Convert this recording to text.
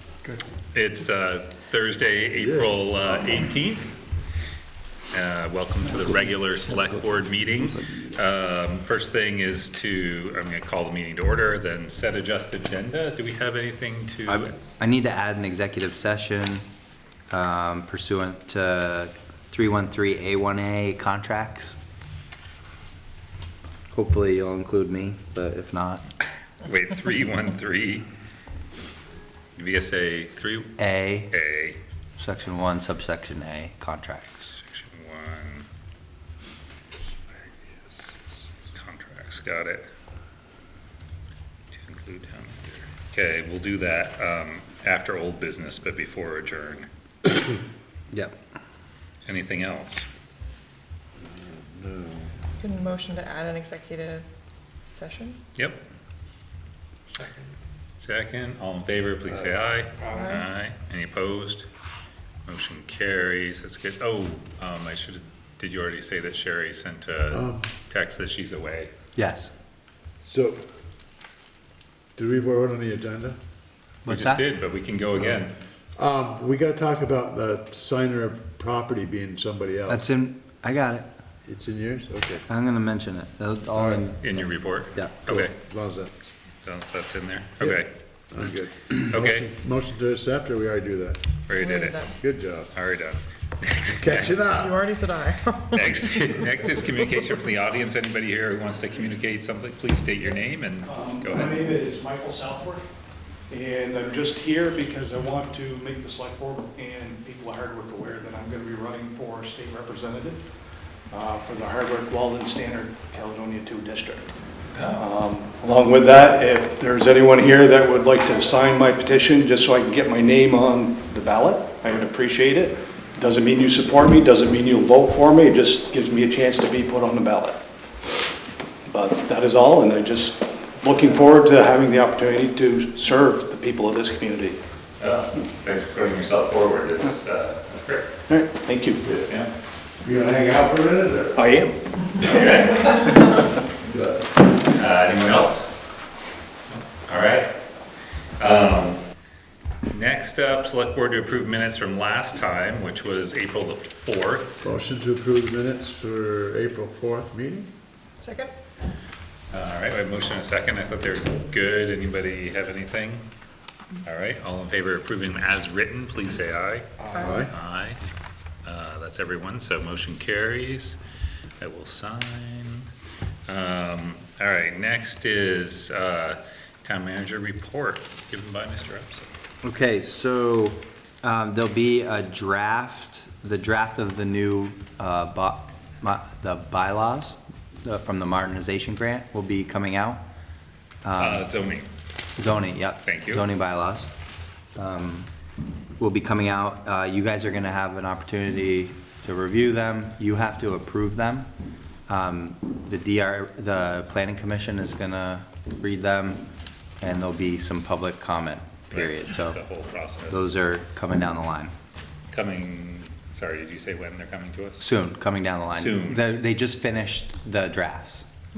It's uh, Thursday, April uh, 18th. Uh, Welcome to the regular select board meeting. Um, First thing is to, I'm going to call the meeting to order, then set adjusted agenda. Do we have anything to? I need to add an executive session um, pursuant to 313A1A contracts. Hopefully you'll include me, but if not, Wait, 313, VSA 3A, A, section 1, subsection A, contracts. section 1. Contracts, got it. To include town manager. Okay, we'll do that um, after old business, but before adjourn. Yep. Anything else? Can motion to add an executive session? Yep. Second, all in favor, please say aye. Aye. Any opposed? Motion carries, that's good. Oh, um, I should, did you already say that Sherry sent Um. a text that she's away? Yes. So, did we vote on the agenda? What's We just that? did, but we can go again. Um, we gotta talk about the signer of property being somebody else. That's in, I got it. It's in yours? Okay. I'm going to mention it. That's all in- In your report? Yeah. Okay, How's that? so that's in there, okay, I'm good. okay, Motion to accept, or we already do that? already did it, Good job. already done. Catching You up. already said aye. Next, next is communication from the audience, anybody here who wants to communicate something, please state your Um, name and go My ahead. name is Michael Southworth, and I'm just here because I want to make the select board and people at Hardwick aware that I'm going to be running for state representative uh, for the Hardwick Walden Standard Caledonia 2 District. Um, Along with that, if there's anyone here that would like to sign my petition, just so I can get my name on the ballot, I would appreciate it. Doesn't mean you support me, doesn't mean you'll vote for me, it just gives me a chance to be put on the ballot. But that is all, and I'm just looking forward to having the opportunity to serve the people of this community. uh, Thanks for putting yourself forward, it's, uh, it's great. All right, thank you. Yeah. You gonna hang out for a minute, or? I am. Uh, anyone else? All right. Um, Next up, select board to approve minutes from last time, which was April the fourth. Motion to approve the minutes for April fourth meeting? Second? All right, we have motion and a second. I thought they were good. Anybody have anything? All right, all in favor of approving as written, please say aye. Aye. Aye. Uh, that's everyone, so motion carries. I will sign. Um, all right, next is, uh, town manager report given by Mr. Upson. Okay, so um, there'll be a draft, the draft of the new, uh, by- my- the bylaws uh, from the modernization grant will be coming out. Um, Uh, zoning. Zoning, yep. Thank you. Zoning bylaws um, will be coming out. Uh, You guys are going to have an opportunity to review them. You have to approve them. Um, The DR, the planning commission is going to read them, and there'll be some public comment period. It's The So whole process. those are coming down the line, Coming, sorry, did you say when they're coming to us? soon, coming down the line. Soon. The- They just finished the drafts.